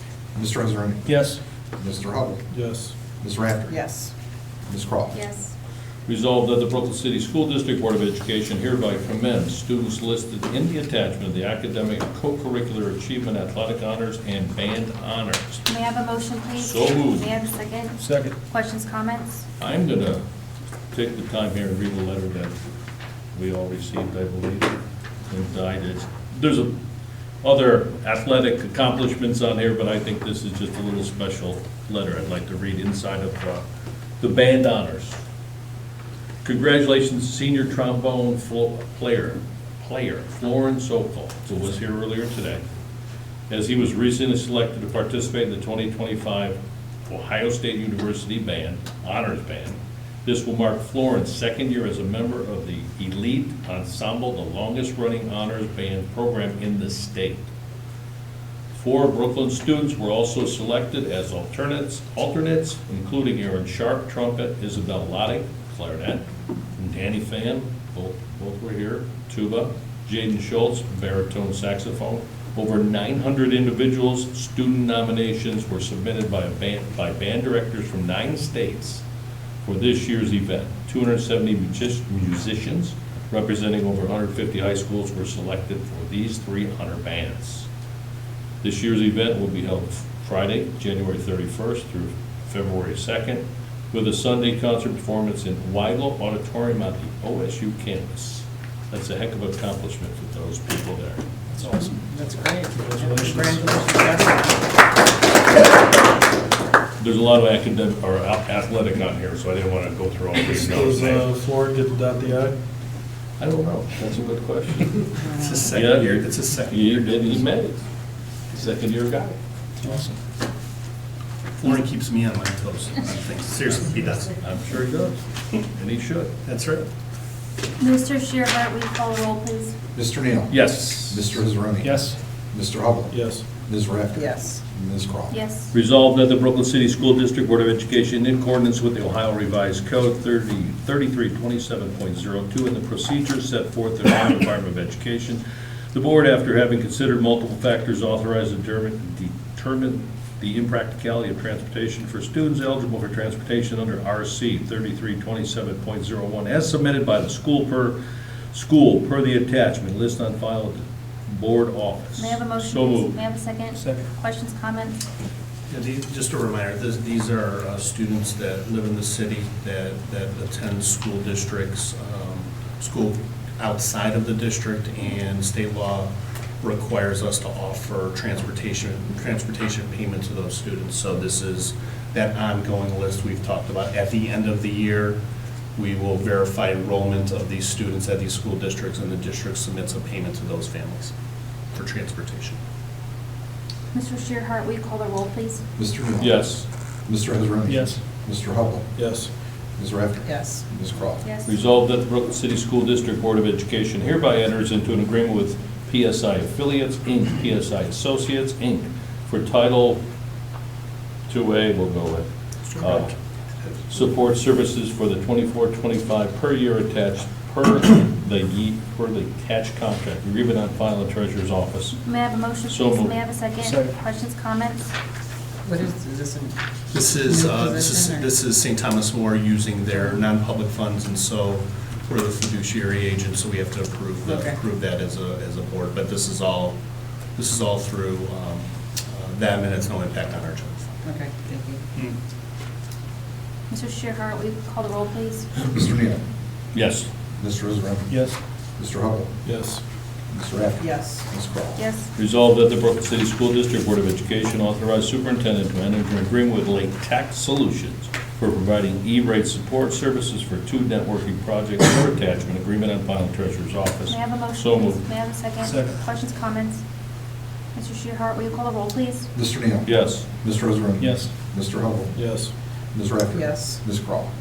Mr. Israani? Yes. Mr. Hubble? Yes. Ms. Rafter? yes, Ms. Crawl? yes, Resolved that the Brooklyn City School District Board of Education hereby commends students listed in the attachment of the academic co-curricular achievement athletic honors and band honors. may I have a motion, please? So moved. May I have a second? Second. Questions, comments? I'm gonna take the time here and read the letter that we all received, I believe, and I did. There's a- other athletic accomplishments on here, but I think this is just a little special letter I'd like to read inside of uh, the band honors. Congratulations, senior trombone flo- player, player Florence Sokol, who was here earlier today, as he was recently selected to participate in the 2025 Ohio State University Band, Honors Band. This will mark Florence's second year as a member of the elite ensemble, the longest-running honors band program in the state. Four Brooklyn students were also selected as alternates, alternates, including Aaron Sharp, trumpet, Isabel Lottie, clarinet, and Danny Fan, both, both were here, tuba, Jaden Schultz, baritone saxophone. Over 900 individuals, student nominations were submitted by a band, by band directors from nine states for this year's event. 270 music- musicians representing over 150 high schools were selected for these three honor bands. This year's event will be held Friday, January 31st through February 2nd, with a Sunday concert performance in Weigel Auditorium on the OSU campus. That's a heck of an accomplishment for those people there. That's awesome. That's great. Congratulations. congratulations, yes, There's a lot of academic, or athletic on here, so I didn't want to go through all these Does names. uh, I Florida get to dot the i? don't know, that's a good question. It's his Yeah. second year, it's his second He, year. he made it, second year guy. Awesome. Lauren keeps me on my toes on things, seriously, he does. I'm sure he does, and he should. That's right. Mr. Shearbart, will you call the roll, please? Mr. Neal? Yes. Mr. Israani? Yes. Mr. Hubble? Yes. Ms. Rafter? yes, Ms. Crawl? Yes, Resolved that the Brooklyn City School District Board of Education, in accordance with the Ohio Revised Code 30 3327.02 and the procedures set forth in the Ohio Department of Education, the board, after having considered multiple factors, authorized and determined- determined the impracticality of transportation for students eligible for transportation under RC 3327.01 as submitted by the school per, school per the attachment list on file at the board office. may I have a motion, So please? moved. May I have a second? Second. Questions, comments? Yeah, these- Just a reminder, this- these are uh, students that live in the city, that, that attend school districts, um, school outside of the district, and state law requires us to offer transportation, transportation payment to those students. So this is that ongoing list we've talked about. At the end of the year, we will verify enrollment of these students at these school districts, and the district submits a payment to those families for transportation. Mr. Shearhart, will you call the roll, please? Mr. Neal? Yes. Mr. Israani? Yes. Mr. Hubble? Yes. Ms. Rafter? yes, Ms. Crawl? Yes. Resolved that the Brooklyn City School District Board of Education hereby enters into an agreement with PSI Affiliates, Inc., PSI Associates, Inc., for Title 2A, we'll go with, uh, support services for the 24-25 per year attached, per the, ye- per the attached contract, agreement on file in Treasurer's Office. May I have a motion, So please? moved. May I have a second? Second. Questions, comments? what is, is this, in- This is, New uh, this position is, or- this is St. Thomas More using their non-public funds, and so we're the fiduciary agent, so we have to approve, the- Okay. approve that as a, as a board. But this is all, this is all through um, uh, them, and it's no impact on our general fund. okay, thank you, Mr. Shearhart, will you call the roll, please? Mr. Neal? Yes. Mr. Israani? Yes. Mr. Hubble? Yes. Ms. Rafter? yes, Ms. Crawl? Yes, Resolved that the Brooklyn City School District Board of Education authorize superintendent to enter into an agreement with Lake Tech Solutions for providing E-rate support services for two networking projects for attachment agreement on file in treasurer's office. may I have a motion? So please? moved. May I have a second? Second. Questions, comments? Mr. Shearhart, will you call the roll, please? Mr. Neal? Yes. Mr. Israani? Yes. Mr. Hubble? Yes. Ms. Rafter? Yes. Ms. Crawl?